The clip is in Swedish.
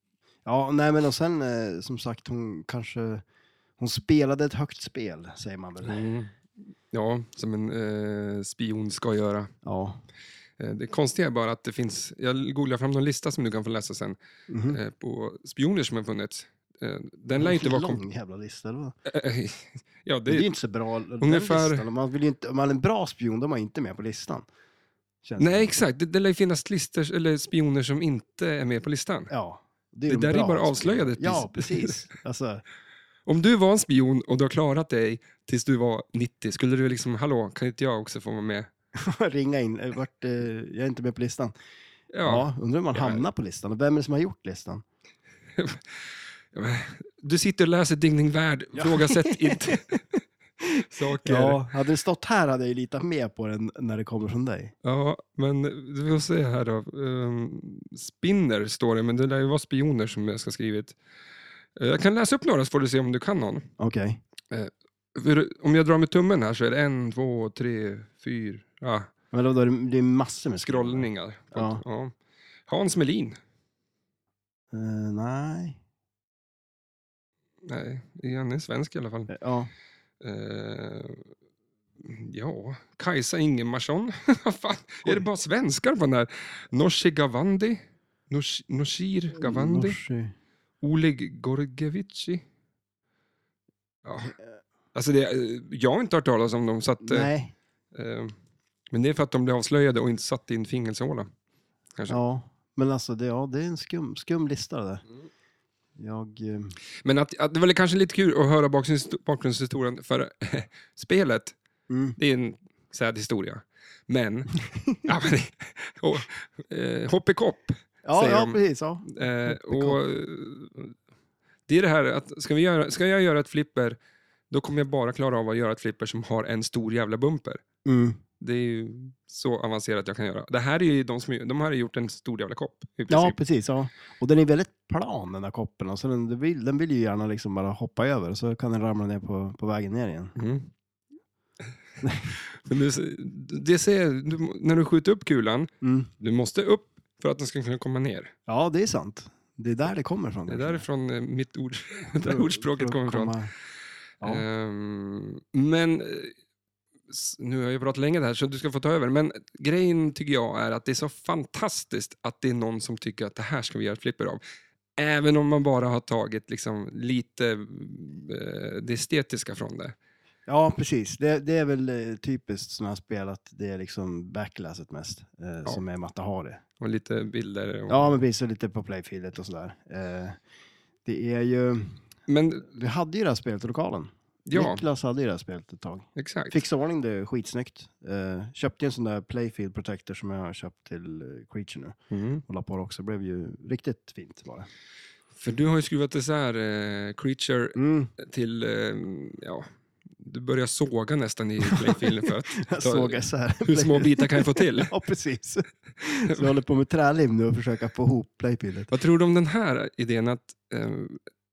Ja, nej men och sen eh, som sagt hon kanske... Hon spelade ett högt spel, säger man väl. Mm. Ja, som en eh, spion ska göra. Ja. Eh, det konstiga är bara att det finns, jag googlar fram någon lista som du kan få läsa sen, Mhm. eh, på spioner som har funnits. Eh, den lär ju inte vara... Kom- Lång jävla lista. Eller? vad? ja, det Det är ju är, inte så bra. den Ungefär- listan. Om Man vill ju inte, om man är en bra spion, då är man inte med på listan. Känns nej, det. exakt. Det, det lär ju finnas lister, eller spioner som inte är med på listan. Ja. Det de där är bra bara spionerna. avslöjade. Ja, precis. Alltså, Om du var en spion och du har klarat dig tills du var 90, skulle du liksom, hallå, kan inte jag också få vara med? ringa in. eh, Vart, eh, jag är inte med på listan. Ja. Ja. undrar hur man Ja. hamnar på listan. Och vem är det som har gjort listan? Ja, men, Du sitter och läser Ding Ding Värld, Ja. frågasätt inte saker. Ja. Ja, hade det stått här hade jag ju litat mer på den när det kommer från dig. men vi får se här då. Ehm, Spinner står det, men det lär ju vara spioner som jag ska ha skrivit. Eh, Jag kan läsa upp några så får du se om du kan någon. Okej. För Om jag drar med tummen här så är det en, två, tre, fyra ja, Men då, då är det, det är massor med scrollningar. Ja. Ja. Hans Melin. Eh, nej. Nej, han är svensk i alla fall. Eh, Ja. Eh, ja, Kajsa Ingemarsson. Vad fan, är det Oj. bara svenskar på den här? Nooshi Gavandi, Noosh- Nooshir Gavandi, Eh, Norsi. Oleg Gorgevici. Eh. Ja, alltså det, eh, jag har inte hört talas om dem, så att, eh, Nej. eh, men det är för att de blev avslöjade och inte satt i en fängelsehåla. kanske. Ja. Men alltså, det, ja, det är en skum, skum lista det där. Mm. Jag... eh, Men att, att det var kanske lite kul att höra bakgrunds- bakgrundshistorien för spelet Mm. Det är en sad historia. Men, ja, men det- och, eh, hopp i kopp. Ja, Säger ja de. precis. Ja. Eh, Hopp i kopp. och, eh, det är det här att ska, vi göra, ska jag göra ett flipper, då kommer jag bara klara av att göra ett flipper som har en stor jävla bumper. Mm. Det är ju så avancerat jag kan göra. Det här är ju de som de här har gjort en stor jävla kopp. I Ja, princip. precis. Ja. Och den är väldigt plan den där koppen. Alltså, den, den, vill, den vill ju gärna liksom bara hoppa över så kan den ramla ner på, på vägen ner igen. Mm. Men du, det ser, du, när du skjuter upp kulan, Mm. du måste upp för att den ska kunna komma ner. Ja, det är sant. Det är där det kommer från. Det är kanske. därifrån eh, mitt ord, För- där för ordspråket att kommer ifrån. komma- Ja. Ehm, men eh, s- nu har jag pratat länge där så du ska få ta över. Men grejen tycker jag är att det är så fantastiskt att det är någon som tycker att det här ska vi göra ett flipper av. Även om man bara har tagit liksom lite eh, det estetiska från det. Ja, precis. Det, det är väl eh, typiskt sådana här spel att det är liksom backlasset mest eh, som är Matahari. Och lite bilder. Och... Ja, men precis. Och lite på playfieldet och sådär. Eh, det är ju... Men Vi hade ju det här spelet i lokalen. ja, Niklas hade ju det här spelet ett tag. exakt. Fixa ordning det skitsnyggt. Eh, köpte ju en sån där playfield protector som jag har köpt till eh, Creature nu. Mm. Och la på det också. Det blev ju riktigt fint bara. För du har ju skruvat isär eh, Creature Mm. till, eh, ja, du börjar såga nästan i playfilen för att Jag Så- såg så här. hur små bitar kan jag få till? Ja, precis. Så jag håller på med trälim nu och försöker få ihop playfieldet. Vad tror du om den här idén att eh,